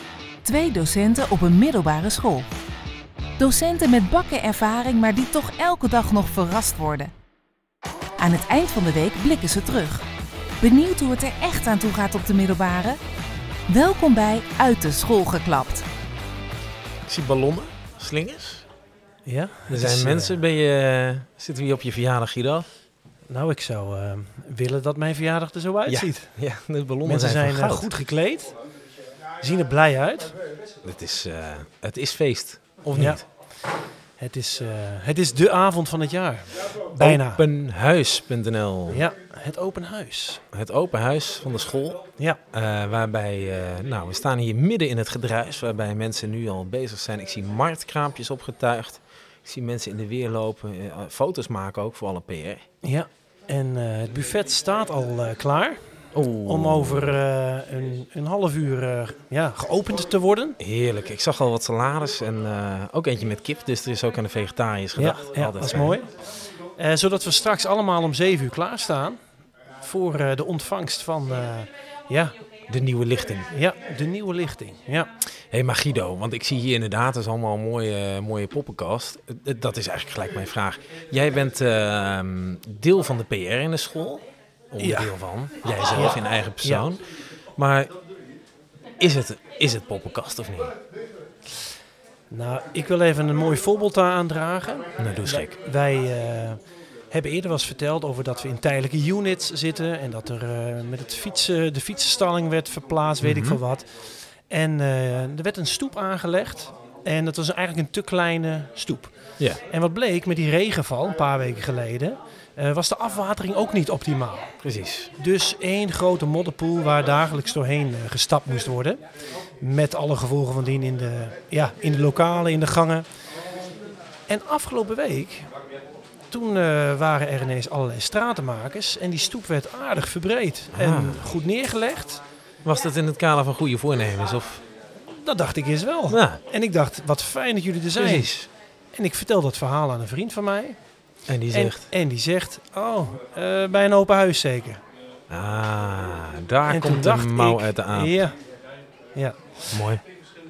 Twee docenten op een middelbare school. Docenten met bakken ervaring, maar die toch elke dag nog verrast worden. Aan het eind van de week blikken ze terug. Benieuwd hoe het er echt aan toe gaat op de middelbare? Welkom bij Uit de School geklapt. Ik zie ballonnen, slingers. Ja, Er dus, zijn eh, mensen, ben je, zitten we hier op je verjaardag, Guido? nou, ik zou eh, willen dat mijn verjaardag er zo uitziet. Ja, de ballonnen Mensen zijn, van eh, goud. goed gekleed, zien er blij uit. Het is, eh, het is feest, of Ja. niet? Het is, eh, het is de avond van het jaar. Bijna. Openhuis.nl, Ja, het open huis. het open huis van de school. Ja, eh, waarbij, eh, nou, we staan hier midden in het gedruis, waarbij mensen nu al bezig zijn. Ik zie marktkraampjes opgetuigd. Ik zie mensen in de weer lopen, eh, foto's maken ook voor alle PR. ja. En eh, het buffet staat al eh, klaar Oeh. om over eh, een, een half uur eh, ja, geopend te worden. Heerlijk. Ik zag al wat salades en eh, ook eentje met kip. Dus er is ook aan de vegetariërs Ja, gedacht. ja Altijd dat is fijn. mooi. Eh, zodat we straks allemaal om zeven uur klaarstaan voor eh, de ontvangst van eh, ja, De nieuwe lichting. Ja, de nieuwe lichting. Ja, Hé, hey, maar Guido, want ik zie hier inderdaad, dat is allemaal een mooie, mooie poppenkast. Eh, eh, Dat is eigenlijk gelijk mijn vraag. Jij bent eh, deel van de PR in de school. Onderdeel van. Jijzelf in eigen persoon. Maar is het, is het poppenkast of niet? nou, ik wil even een mooi voorbeeld daar aandragen. Nou, doe schrik. Wij eh, hebben eerder was verteld over dat we in tijdelijke units zitten en dat er eh, met het fietsen, de fietsenstalling werd verplaatst, weet ik veel wat. En eh, er werd een stoep aangelegd en dat was eigenlijk een te kleine stoep. Ja. En wat bleek met die regenval een paar weken geleden, eh, was de afwatering ook niet optimaal. Precies. Dus één grote modderpoel waar dagelijks doorheen eh, gestapt moest worden. Met alle gevolgen van dien in de, ja, in de lokalen, in de gangen. En afgelopen week, toen eh, waren er ineens allerlei stratenmakers. En die stoep werd aardig verbreed en Ah. goed neergelegd. Was dat in het kader van goede voornemens? Of? Dat dacht ik eerst wel. Ja, En ik dacht, wat fijn dat jullie er zijn. precies. En ik vertel dat verhaal aan een vriend van mij. En die En, zegt... en die zegt, oh, eh, bij een open huis zeker. Ah, daar en komt de mouw uit de aap. Ja, ja. Mooi.